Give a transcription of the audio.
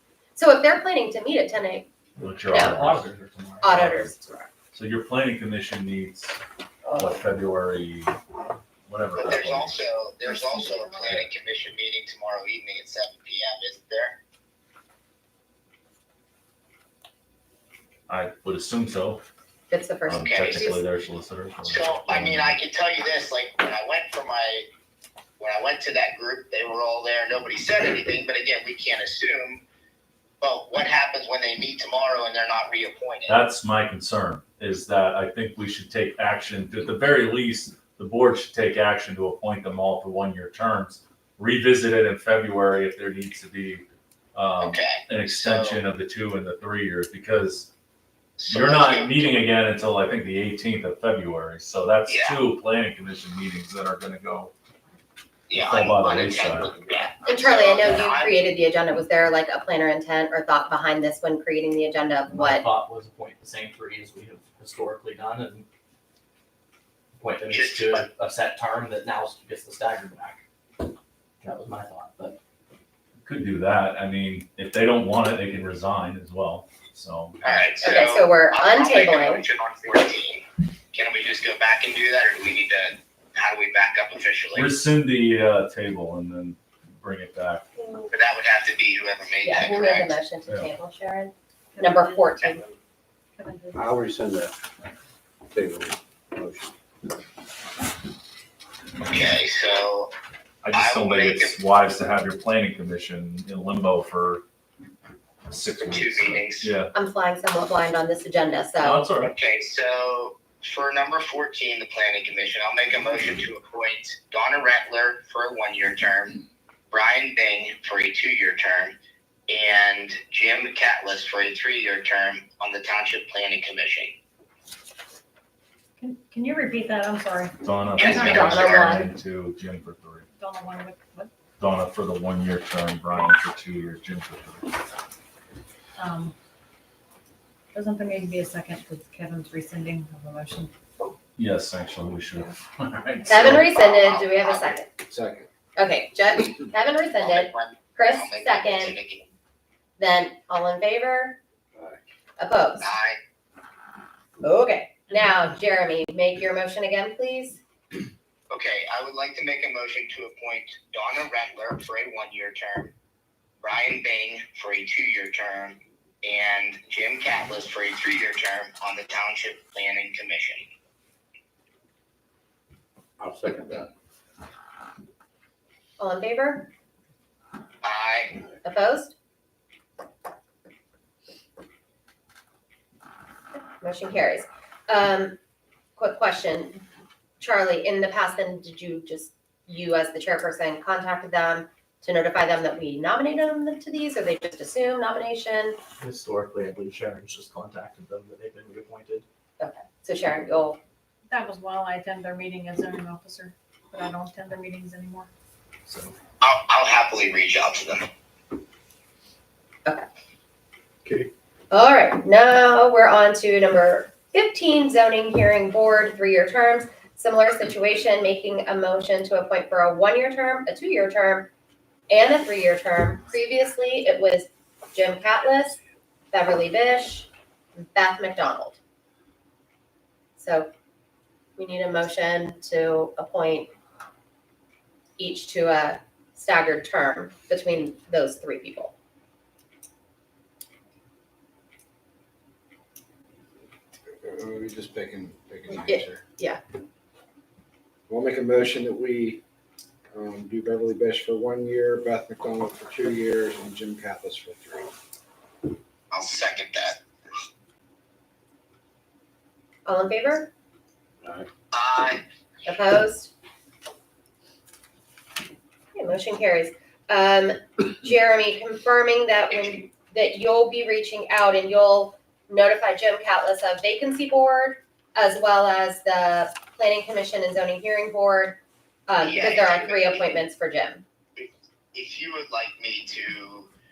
So if they're planning to meet at ten AM, What's your No. audit? Auditor tomorrow. auditors tomorrow. So your planning commission meets, what, February, whatever. But that there's was. also, there's also a planning commission meeting tomorrow evening at seven P M, isn't there? I would assume so. That's the first. I'm Okay. technically their solicitor. So, I mean, I can tell you this, like, when I went for my, when I went to that group, they were all there, nobody said anything, but again, we can't assume. But what happens when they meet tomorrow and they're not reappointed? That's my concern, is that I think we should take action, at the very least, the board should take action to appoint them all to one-year terms. Revisit it in February if there needs to be, um, Okay. an extension of the two and the three years, because so you're let's not do- meeting again until I think the eighteenth of February, so that's Yeah. two planning commission meetings that are gonna go. Yeah, Fall I'm by the unattended, yeah. And Charlie, I So, know no, you I- created the agenda. Was there like a planner intent or thought behind this when creating the agenda of My what? thought was appoint the same three as we have historically done and appoint them each to a- a set term that now gets the stagger back. That was my thought, but Could do that, I mean, if they don't want it, they can resign as well, so. All right, so. Okay, so we're I'll- I'll make a untabling. motion on 14. Can we just go back and do that, or do we need to, how do we back up officially? Rescind the, uh, table and then bring it back. But that would have to be whoever made Yeah, that, who made the correct? motion to Yeah. table, Sharon? Number fourteen. I'll rescind that. Table motion. Okay, so, I just I don't will think make it's wise to have your planning commission in limbo for six For weeks. two meetings. Yeah, I'm flying somewhat blind on this agenda, no, so it's all right. okay, so for number fourteen, the planning commission, I'll make a motion to appoint Donna Rattler for a one-year term, Brian Bing for a two-year term, and Jim Catless for a three-year term on the Township Planning Commission. Can, can you repeat that? I'm sorry. Donna. Yes, for Donna one, and Two, Jim for three. Don't know what, what, Donna for the one-year term, Brian for two years, Jim for three. um, doesn't there need to be a second because Kevin's rescinding of the motion? Yes, actually, we should have. All Oh, right, so- Kevin rescinded. Do we have a second? Second. Okay, Je- Kevin I'll rescinded, make one- Chris I'll make one second, to Nikki. then all in favor? Aye. Opposed? Aye. Okay, now Jeremy, make your motion again, please. Okay, I would like to make a motion to appoint Donna Rentler for a one-year term, Brian Bing for a two-year term, and Jim Catless for a three-year term on the Township Planning Commission. I'll second that. All in favor? Aye. Opposed? Motion carries. Um, quick question. Charlie, in the past then, did you just, you as the chairperson contacted them to notify them that we nominated them to these, or they just assume nomination? historically, I believe Sharon's just contacted them that they've been reappointed. So Sharon, you'll, That was while I attend their meeting as zoning officer, but I don't attend their meetings anymore. So I'll, I'll happily reach out to them. all right, now we're on to number fifteen, zoning hearing board, three-year terms. Similar situation, making a motion to appoint for a one-year term, a two-year term, and a three-year term. Previously, it was Jim Catless, Beverly Bish, and Beth McDonald. So we need a motion to appoint each to a staggered term between those three people. We're just picking, picking names Yeah, here. yeah. We'll make a motion that we um, do Beverly Bish for one year, Beth McDonald for two years, and Jim Cathis for three. I'll second that. All in favor? Aye. Opposed? Okay, motion carries. Um, Jeremy, confirming that when, that you'll be reaching out and you'll notify Jim Catless of vacancy board as well as the planning commission and zoning hearing board. Um, because there are three appointments for Jim. If you would like me to,